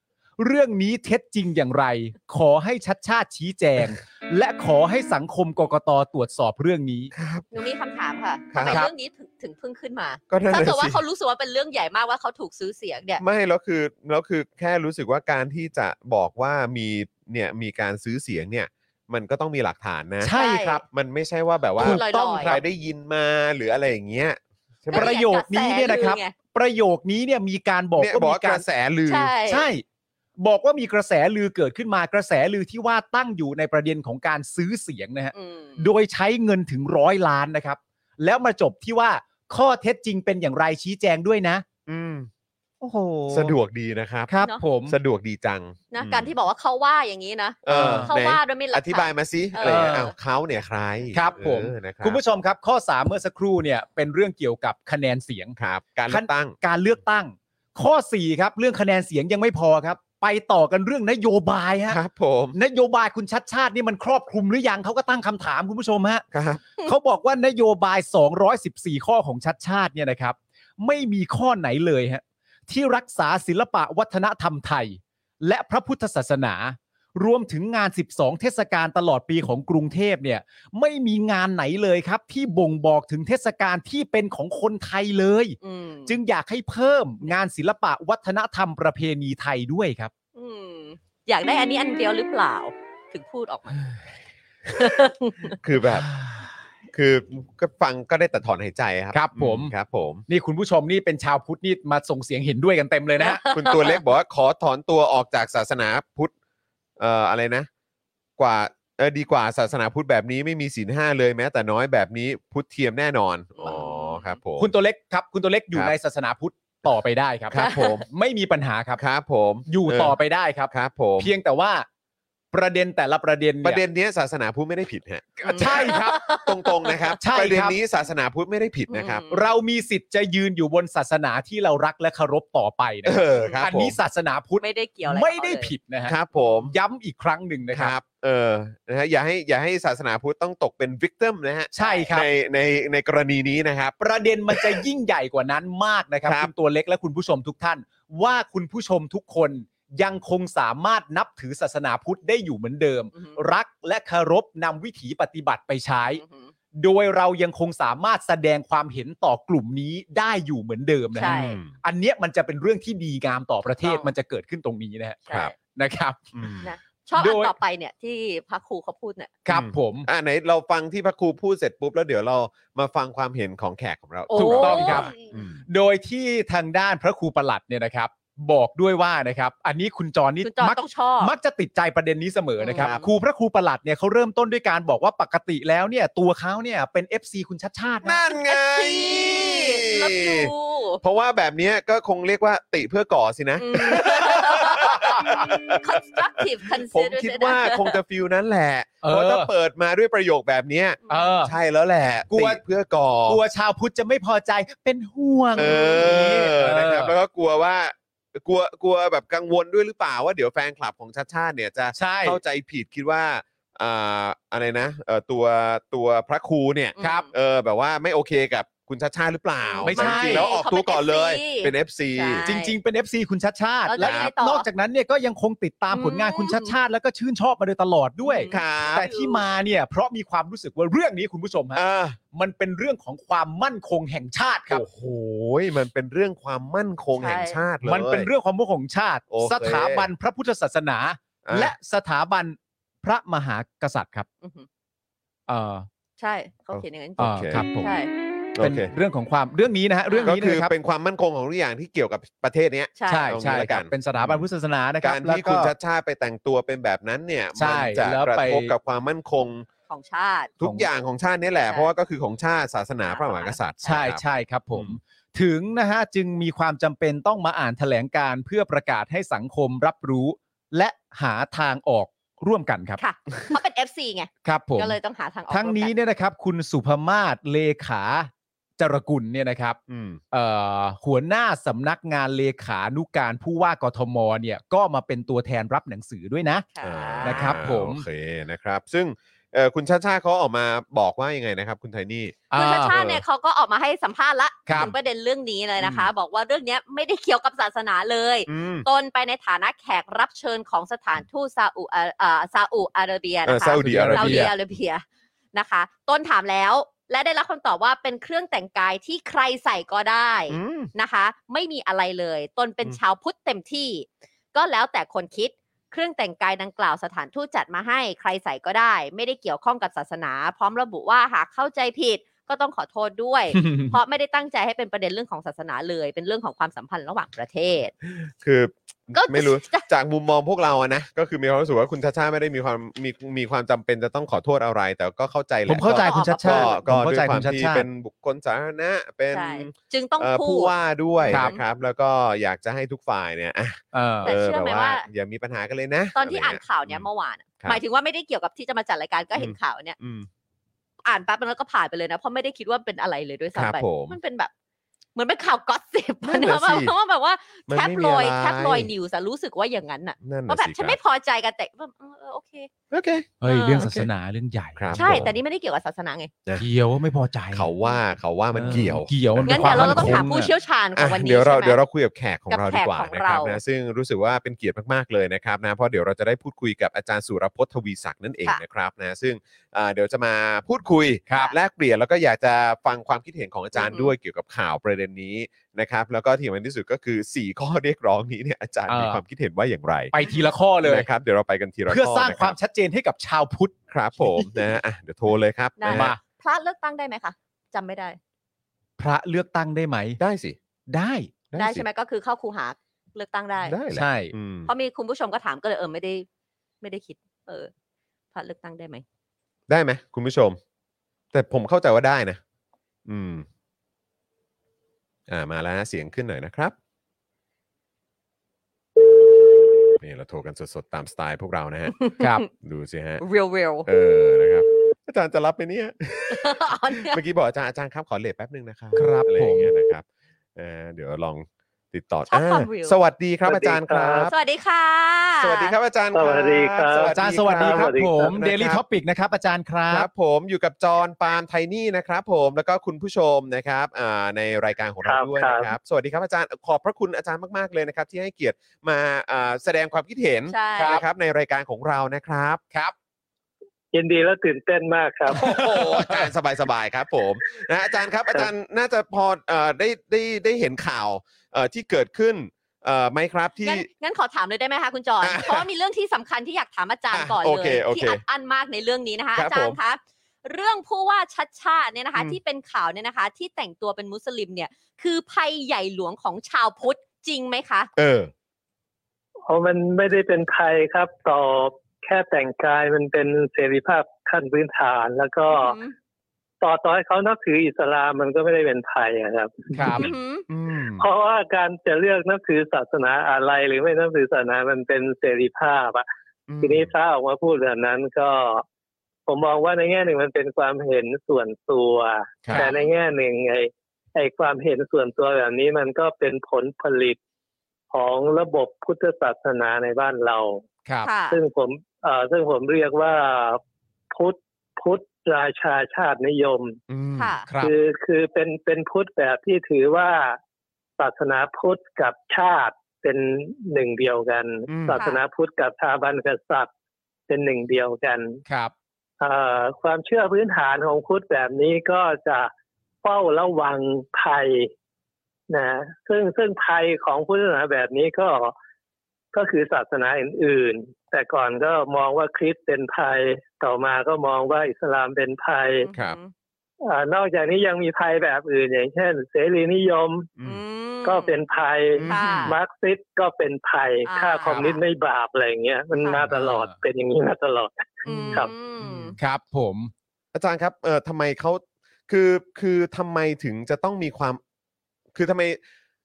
เรื่องนี้เท็จจริงอย่างไร ขอให้ชัดชาติชี้แจง และขอให้สังคมกกตตรวจสอบเรื่องนี้ หนูมีคำถามค่ะ ครับทำไมเรื่องนี้ถึงถึงเพิ่งขึ้นมา ก็นั่น ถ้า แห เกิ ละ ดว่า สิ เขารู้สึกว่าเป็นเรื่องใหญ่มากว่าเขาถูกซื้อเสียงเนี่ย ไม่แล้วคือแล้วคือแค่รู้สึกว่าการที่จะบอกว่ามีเนี่ยมีการซื้อเสียงเนี่ย มันก็ต้องมีหลักฐานนะ ใช่ครับ มันไม่ใช่ว่าแบบว่า พูดลอย ต้อๆง ใครได้ยินมาหรืออะไรอย่างเงี้ยใช่ไหม ก็ ประ อาง โยคนี้เนี่ยนะครับ กแสลือไง ประโยคนี้เนี่ยมีการบอก เนี่ย ว่า บอก มี ว่าก การ ระแสลือ ใช่ ใช่ บอกว่ามีกระแสลือเกิดขึ้นมากระแสลือที่ว่าตั้งอยู่ในประเด็นของการซื้อเสียงนะฮะ อืม โดยใช้เงินถึงร้อยล้านนะครับ แล้วมาจบที่ว่าข้อเท็จจริงเป็นอย่างไรชี้แจงด้วยนะ อืม โอ้โห สะดวกดีนะครับ ครับ เนอะ ผม สะดวกดีจัง นะ อืม การที่บอกว่าเขาว่าอย่างนี้นะ เออ เขา ไหน ว่าด้วยไม่หลัก อ ฐาน ธิบายมาสิอะเอออไรอย่างเงี้ยอ้าวเขาเนี่ยใคร ครับผม เออนะรับ คุณผู้ชมครับ ข้อ 3 เมื่อสักครู่เนี่ยเป็นเรื่องเกี่ยวกับคะแนนเสียง ครับการเลือกตั้ง การเลือกตั้ง ข้อ 4 ครับ เรื่องคะแนนเสียงยังไม่พอครับ ไปต่อกันเรื่องนโยบายฮะ ครับผม นโยบายคุณชัดชาตินี่มันครอบคลุมหรือยังเขาก็ตั้งคำถามคุณผู้ชมฮะ ครับ เขาบอกว่านโยบาย 214 ข้อของชัดชาติเนี่ยนะครับ ไม่มีข้อไหนเลยฮะที่รักษาศิลปะวัฒนธรรมไทย และพระพุทธศาสนา รวมถึงงาน 12 เทศกาลตลอดปีของกรุงเทพเนี่ย ไม่มีงานไหนเลยครับ ที่บ่งบอกถึงเทศกาลที่เป็นของคนไทยเลย อืม จึงอยากให้เพิ่มงานศิลปะวัฒนธรรมประเพณีไทยด้วยครับ อืมอยากได้อันนี้อันเดียวหรือเปล่า ถึงพูดออกมา คือแบบ คือก็ฟังก็ได้แต่ถอนหายใจครับ ครับผม อืครับ ผม นี่คุณผู้ชมนี่เป็นชาวพุทธนี่มาส่งเสียงเห็นด้วยกันเต็มเลยนะฮะ คุณตัวเล็กบอกว่าขอถอนตัวออกจากศาสนาพุทธเอ่ออะไรนะ กว่าเออดีกว่าศาสนาพุทธแบบนี้ไม่มีศีลห้าเลยแม้แต่น้อยแบบนี้พุทธเทียมแน่นอน อ๋อค ครับผม คุณตัวเล็กครับ คุณตัวเล็กอยู่ ครับ ในศาสนาพุทธต่อไปได้ครับ ครับผม ไม่มีปัญหาครับ ครับผม อยู่ เ ต่อไปได้ครับ ครับผม เพียงแต่ว่าประเด็นแต่ละประเด็นนี่ย ประเด็นเนี้ยศาสนาพุทธไม่ได้ผิดฮะ ใช่ครับ ตรงๆนะครับ ใช่ครับ ประเด็นนี้ศาสนาพุทธไม่ได้ผิดนะครับ อืม เรามีสิทธิ์จะยืนอยู่บนศาสนาที่เรารักและเคารพต่อไป เอ นะครั อครับ อัน ผม นี้ศาสนาพุทธ ไม่ได้เกี่ยวอะไร ไม่ กับเขา ได้ เลย ผิดนะฮะ ครับผม ย้ำอีกครั้งหนึ่งนะ ค ครั รับ บเออนะฮะอย่าให้อย่าให้ศาสนาพุทธต้องตกเป็นวิกเตมนะฮะ ใช่ครับ ในในในกรณีนี้นะครับ ประเด็นมันจะยิ่งใหญ่กว่านั้นมากนะครับ ครับ คุณตัวเล็กและคุณผู้ชมทุกท่าน ว่าคุณผู้ชมทุกคนยังคงสามารถนับถือศาสนาพุทธได้อยู่เหมือนเดิม อือหือ รักและเคารพนำวิถีปฏิบัติไปใช้ อือหือ โดยเรายังคงสามารถแสดงความเห็นต่อกลุ่มนี้ได้อยู่เหมือนเดิมนะ ใช่ ฮะอันเนี้ยมันจะเป็นเรื่องที่ดีงามต่อประเทศ ถูกต้อง มันจะเกิดขึ้นตรงนี้นะฮะ ใช่ นะครับ อืม นะ ชอบ โด อัน ย ต่อไปเนี่ยที่พระครูเขาพูดเนี่ย ครับผม อ่าไหนเราฟังที่พระครูพูดเสร็จปุ๊บแล้วเดี๋ยวเรามาฟังความเห็นของแขกของเรา โอ้ ถูกต้องครับ อืม โดยที่ทางด้านพระครูประหลัดเนี่ยนะครับ บอกด้วยว่านะครับ อันนี้คุณจรนี่ คุณจอน มัก ต้องชอบ มักจะติดใจประเด็นนี้เสมอนะครับ ครับ ครูพระครูประหลัดเนี่ยเขาเริ่มต้นด้วยการบอกว่าปกติแล้วเนี่ย ตัวเขาเนี่ยเป็น FC คุณชัดชาตินะ นั่นไง รับดู เพราะว่าแบบเนี้ยก็คงเรียกว่าติเพื่อก่อสินะ อืม constructive ผม consideration คิดว่าคงจะฟิลนั้นแหละ เอ เพราะ อ ถ้าเปิดมาด้วยประโยคแบบเนี้ย เออ ใช่แล้วแหละ กลัว ติเพื่อก่อก ลัวชาวพุทธจะไม่พอใจเป็นห่วง เออนะครับ เอ แล้ว อ ก็กลัวว่ากลัวกลัวแบบกังวลด้วยหรือเปล่าว่าเดี๋ยวแฟนคลับของชาติชาติเนี่ยจะ ใช่ เข้าใจผิดคิดว่าอ่าอะไรนะเอ่อตัวตัวพระครูเนี่ย ครับ เออแบบว่าไม่โอเคกับคุณชาติชาติหรือเปล่า ไม่ใช่ จริงๆแล้วออกตัวก่อนเลย เขาเป็ เป็น น FC FC ใช่ จริง ๆ เป็น FC คุณชัดชาติ แล้ว และ ยังไงต่อน อกจากนั้นเนี่ยก็ยังคงติดตามผลงาน อืม คุณชัดชาติแล้วก็ชื่นชอบมาโดยตลอดด้วย อืม ครับ แต่ที่มาเนี่ยเพราะมีความรู้สึกว่าเรื่องนี้คุณผู้ชมฮะ อ่า มันเป็นเรื่องของความมั่นคงแห่งชาติครับ โอ้โหมันเป็นเรื่องความมั่นคง ใช่ แห่งชาติเลย มันเป็นเรื่องความมั่นคงของชาติ โอเค สถาบันพระพุทธศาสนา อ่ และสถาบันพระมหากษัตริย์ครับ อือหือ เออ ใช่เขาเขียนอย่างนั้นจ เอ่ ริง อครับผม ใช่ โอ เป็น เค เรื่องของความเรื่องนี้นะฮะเรื่อง ก็ นี้ คือ นะครับ เป็นความมั่นคงของทุกอย่างที่เกี่ยวกับประเทศเนี้ย ใช่ ใช่ เอางี้ ใช่ ละ ค กั รับ น เป็นสถาบันพุทธศาสนานะครับ การ แล้ว ที่ ก็ คุณชาติชาติไปแต่งตัวเป็นแบบนั้นเนี่ย ใช่ มัจะ แล้ว กระ ไป ทบกับความมั่นคง ของชาติ ทุกอย่างของชาตินี่แหละ ใช่ เพราะว่าก็คือของชาติศาสนาพระมหากษัตริย์ ใช่ นะครับ ใช่ครับผม ถึงนะฮะจึงมีความจำเป็นต้องมาอ่านแถลงการณ์เพื่อประกาศให้สังคมรับรู้ และหาทางออกร่วมกันครับ ค่ะเขาเป็น FC ไง ครับผม ก็เลยต้องหาทางออก ทั้งนี้ ร่วมกั เนี่ยนะครับ คุณสุภมาศเลขาจรกุลเนี่ยนะครับ อืม เอ่อหัวหน้าสำนักงานเลขานุการผู้ว่ากทมเนี่ย ก็มาเป็นตัวแทนรับหนังสือด้วยนะ ค่ะ อ่า นะครับผม โอเคนะครับ ซึ่งเอ่อคุณชาติชาติเขาออกมาบอกว่ายังไงนะครับ คุณไทนี่ คุณชา อ่า ติชาติเนี่ยเขาก็ออกมาให้สัมภาษณ์ละ ครับ ถึงประเด็นเรื่องนี้เลยนะคะ บอกว่าเรื่องเนี้ยไม่ได้เกี่ยวกับศาสนาเลย อืม ตนไปในฐานะแขกรับเชิญของสถานทูตซาอุอาเอ่อซาอุอาระเบีย เอ่อ นะคะ ซาอุดีอาระ ซาอุ เบี ดิ ย อาระเบียนะคะตนถามแล้วและได้รับคำตอบว่าเป็นเครื่องแต่งกายที่ใครใส่ก็ได้ อืม นะคะ ไม่มีอะไรเลย ตนเป็น อืม ชาวพุทธเต็มที่ ก็แล้วแต่คนคิดเครื่องแต่งกายดังกล่าวสถานทูตจัดมาให้ใครใส่ก็ได้ ไม่ได้เกี่ยวข้องกับศาสนา พร้อมระบุว่าหากเข้าใจผิดก็ต้องขอโทษ ด้วย เพราะไม่ได้ตั้งใจให้เป็นประเด็นเรื่องของศาสนาเลย เป็นเรื่องของความสัมพันธ์ระหว่างประเทศ คือ ก็ ไม่ รู้ จะ จากมุมมองพวกเราอะนะก็คือมีความรู้สึกว่าคุณชาชาไม่ได้มีความมีมีความจำเป็นจะต้องขอโทษอะไร แต่ก็เข้าใจแหละ ผมเข้าใจ ก็ คุณชัด ก็ ชาติผ ก็ มเข้า ด้วย ใจ ควา คุ ม ณชัด ที่ ชาติ เป็นบุคคลสาธารณะเป็น ใช่จึงต้อง เอ่อ พู ผู้ ด ว่าด้วย ครับ นะครับ แล้วก็อยากจะให้ทุกฝ่ายเนี่ยอ่ะ เออ แต่เชื่อไหม แบบ ว่า อย่ามีปัญหากันเลยนะ ตอนที่อ่านะ ไรเงี้ย ข่าวเนี้ยเมื่อวานอะ ครับ หมายถึงว่าไม่ได้เกี่ยวกับที่จะมาจัดรายการก็เห็น อืม ข่าวเนี้ย อืม อ่านแป๊บนึงแล้วก็ผ่านไปเลยนะ เพราะไม่ได้คิดว่าเป็นอะไรเลยด้วย ครับ ซ้ำไป ผม มันเป็นแบบเหมือนเป็นข่าวก็อตสิบ นั่น นะ น่ะสิ เพราะว่าแบบว่า มัน แค ไม่ ป มี ลอย อะไร แคปลอยนิวส์อะรู้สึกว่าอย่างนั้นน่ะ นั่นน่ะ ว่าแบบ สิคฉันรั ไม่พอใจกันแต่แบบเออเออโอเค โอเค เฮ้ย เออ เรื่องศาสนาเรื่องใหญ่ ครับ ใช่ ผม แต่นี่ไม่ได้เกี่ยวกับศาสนาไง เกี่ยวไม่พอใจ เขาว่าเขาว่ามันเกี่ยว เกี่ยวมัน งั้น ป็ เดี๋ยวเรา ควม ต้องถาม มั่นค ผู้เชี่ยวชาญของ อ่ะ วันนี้ เดี๋ยวเรา ใช่ไหม เดี๋ยวเราคุยกับแขกของ กับ เรา แข ดี ก กว่า ของ นะครับ เราน นะซึ่งรู้สึกว่าเป็นเกียรติมากๆเลยนะครับนะเพราะเดี๋ยวเราจะได้พูดคุยกับอาจารย์สุรพจน์ทวีศักดิ์นั่นเอง ค่ะ นะครับนะซึ่งอ่าเดี๋ยวจะมาพูดคุย ครับ แลกเปลี่ยนแล้วก็อยากจะฟังความคิดเห็นของอาจารย์ด้วยเกี่ยวกับข่าวประเด็นนี้นะครับแล้วก็ที่สำคัญที่สุดก็คือ 4 ข้อเรียกร้องนี้เนี่ยอาจารย์ เออ มีความคิดเห็นว่าอย่างไร ไปทีละข้อเลย นะครับเดี๋ยวเราไปกันทีละข้อ เพื่อสร้าง นะควคา รั ม บ ชัดเจนให้กับชาวพุทธ ครับผมนะฮะอ่ะเดี๋ยวโทรเลยครับ ได้ นะ มา ฮะ พลาดเลือกตั้งได้ไหมคะจำไม่ได้ พระเลือกตั้งได้ไหม ได้สิ ได้ ได้ สิ ใช่ไหมก็คือเข้าคูหาเลือกตั้งได้ ได้แหละ ใช่ อืม เพราะมีคุณผู้ชมก็ถามก็เลยเออไม่ได้ ไม่ได้คิด เออพลาดเลือกตั้งได้ไหม ได้ไหมคุณผู้ชม แต่ผมเข้าใจว่าได้นะ อืม อ่ามาแล้วนะเสียงขึ้นหน่อยนะครับ นี่เราโทรกันสดๆ ตามสไตล์พวกเรานะฮะ ครับ ดูสิฮะ real real เออนะครับ อาจารย์จะรับไหมเนี่ย อ๋อเนี่ย เมื่อกี้บอกอาจารย์อาจารย์ครับขอเลทแป๊บนึงนะครับ ครับ อะไรอย่างเงี้ผยม นะครับเออเดี๋ยวลองติดต่อ ชอบความ อ่า วิว สวัสดีครับ สวัส อา ดี จารย์ค ครั รับ บ สวัสดีค่ะ สวัสดีครับอาจารย์ครับ สวัสดีครับ อาจารย์สวัสดีค ค รั รั บบ ผม นะครับ Daily Topic นะครับอาจารย์ครั ครับ บผมอยู่กับจอห์นปาล์มไทนี่นะครับผมแล้วก็คุณผู้ชมนะครับอ่าในรายการของเรา ครับ ด้วย ครับ นะครับสวัสดีครับอาจารย์ขอบพระคุณอาจารย์มากๆเลยนะครับ ที่ให้เกียรติมาอ่าแสดงความคิดเห็น ใช่ นะครับในรายการของเรานะครับครับ ยินดีและตื่นเต้นมากครับ โอ้โหอาจารย์สบายๆครับผมนะอาจารย์ครับอาจารย์น่าจะพอเอ่อได้ได้ได้เห็นข่าวเอ่อที่เกิดขึ้นเอ่อไหมครับที่ งั้นงั้นขอถามเลยได้ไหมคะคุณจอน อ่ะ เพราะว่ามีเรื่องที่สำคัญที่อยากถามอาจารย์ อ่ะ ก่อน โอ เล เค ย โอเค ที่อัดอั้นมากในเรื่องนี้นะคะ ครับ อาจารย์คะเรื่องผู้ว่าชัดชาติเนี่ยนะคะ อืม ที่เป็นข่าวเนี่ยนะคะ ที่แต่งตัวเป็นมุสลิมเนี่ย คือภัยใหญ่หลวงของชาวพุทธจริงไหมคะ เออ เพราะมันไม่ได้เป็นไทยครับต่อแค่แต่งกายมันเป็นเสรีภาพขั้นพื้นฐาน แล้วก็ อืม ต่อต่อให้เขานับถืออิสลามมันก็ไม่ได้เป็นไทยอะครับ ครับ อือหือ อืม เพราะว่าการจะเลือกนับถือศาสนาอะไร หรือไม่นับถือศาสนามันเป็นเสรีภาพอะ ทีนี้ถ้าออกมาพูดแบบนั้นก็ ผมมองว่าในแง่หนึ่งมันเป็นความเห็นส่วนตัว ครับ แต่ในแง่หนึ่งไอ้ไอ้ความเห็นส่วนตัวแบบนี้มันก็เป็นผลผลิตของระบบพุทธศาสนาในบ้านเรา ครับ ค่ะ ซึ่งผมเอ่อซึ่งผมเรียกว่าพุทธพุทธราชาชาตินิยม อืม ค่ะ ครับ คือคือเป็นเป็นพุทธแบบที่ถือว่าศาสนาพุทธกับชาติเป็นหนึ่งเดียวกัน อืม ศาสนาพุทธกับสถาบันกษัตริย์เป็นหนึ่งเดียวกัน ครับ เอ่อความเชื่อพื้นฐานของพุทธแบบนี้ก็จะเฝ้าระวังภัยนะ ซึ่งซึ่งภัยของพุทธศาสนาแบบนี้ก็ก็คือศาสนาอื่น ๆ แต่ก่อนก็มองว่าคริสต์เป็นภัยต่อมาก็มองว่าอิสลามเป็นภัย ครับ เอ่อนอกจากนี้ยังมีภัยแบบอื่น อย่างเช่น เสรีนิยม อื อื ม ม ก็เป็นภัย ค่ะ มาร์กซิสต์ก็เป็นภัย อ่า ค่าคอมมิวนิสต์ไม่บาปอะไรอย่างเงี้ยมันมาตลอด อ่า เป็นอย่างนี้มาตลอด อืม ครับ ครับผม อาจารย์ครับ เอ่อทำไมเขาคือคือทำไมถึงจะต้องมีความ คือทำไม